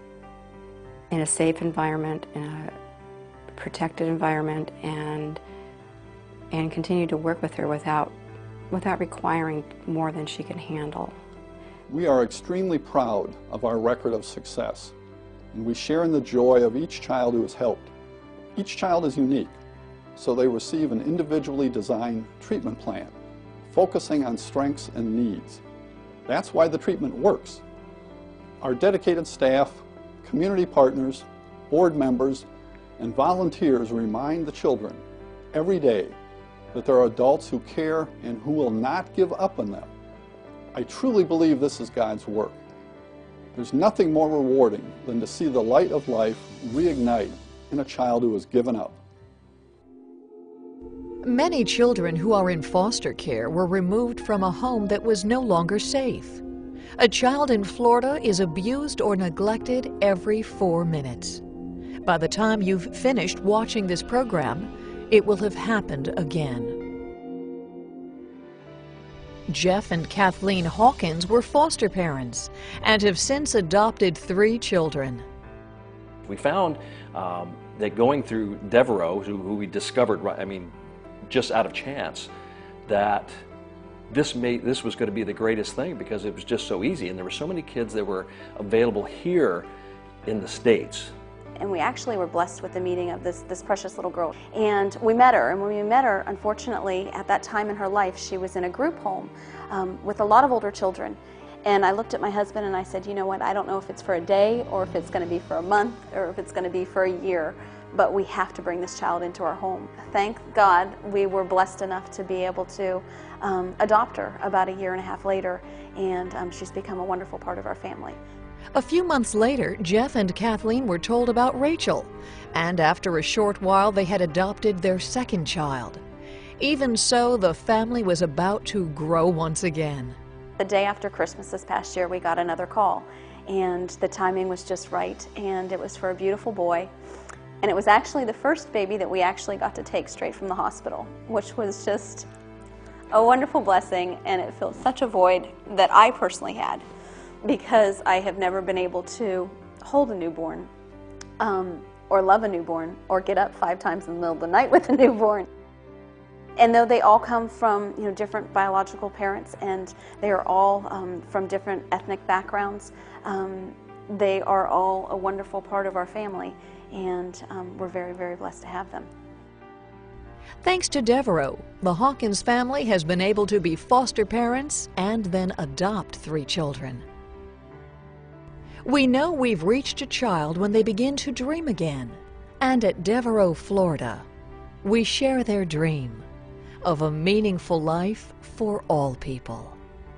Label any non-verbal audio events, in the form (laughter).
in a safe environment, in a protected environment, and and continue to work with her without, without requiring more than she can handle. We are extremely proud of our record of success, and we share in the joy of each child who is helped. Each child is unique, so they receive an individually designed treatment plan, focusing on strengths and needs. That's why the treatment works. Our dedicated staff, community partners, board members, and volunteers remind the children every day that there are adults who care and who will not give up on them. I truly believe this is God's work. There's nothing more rewarding than to see the light of life reignite in a child who has given up. Many children who are in foster care were removed from a home that was no longer safe. A child in Florida is abused or neglected every four minutes. By the time you've finished watching this program, it will have happened again. Jeff and Kathleen Hawkins were foster parents and have since adopted three children. We found um, that going through Devereux, who, who, we discovered, I mean, just out of chance, that this, made, this was going to be the greatest thing because it was just so easy. And there were so many kids that were available here in the States and we actually were blessed with the meeting of this, this precious little girl. And we met her, and when we met her, unfortunately, at that time in her life, she was in a group home um, with a lot of older children. And I looked at my husband and I said, you know what, I don't know if it's for a day or if it's going to be for a month or if it's going to be for a year, but we have to bring this child into our home. Thank God we were blessed enough to be able to um, adopt her about a year and a half later, and um, she's become a wonderful part of our family. A few months later, Jeff and Kathleen were told about Rachel, and after a short while, they had adopted their second child. Even so, the family was about to grow once again. The day after Christmas this past year, we got another call, and the timing was just right, and it was for a beautiful boy. And it was actually the first baby that we actually got to take straight from the hospital, which was just a wonderful blessing, and it filled such a void that I personally had because I have never been able to hold a newborn um, or love a newborn or get up five times in the middle of the night (laughs) with a newborn. And though they all come from you know different biological parents and they are all um, from different ethnic backgrounds, um, they are all a wonderful part of our family, and um, we're very very blessed to have them. Thanks to Devereux, the Hawkins family has been able to be foster parents and then adopt three children. We know we've reached a child when they begin to dream again. And at Devereux, Florida, we share their dream of a meaningful life for all people.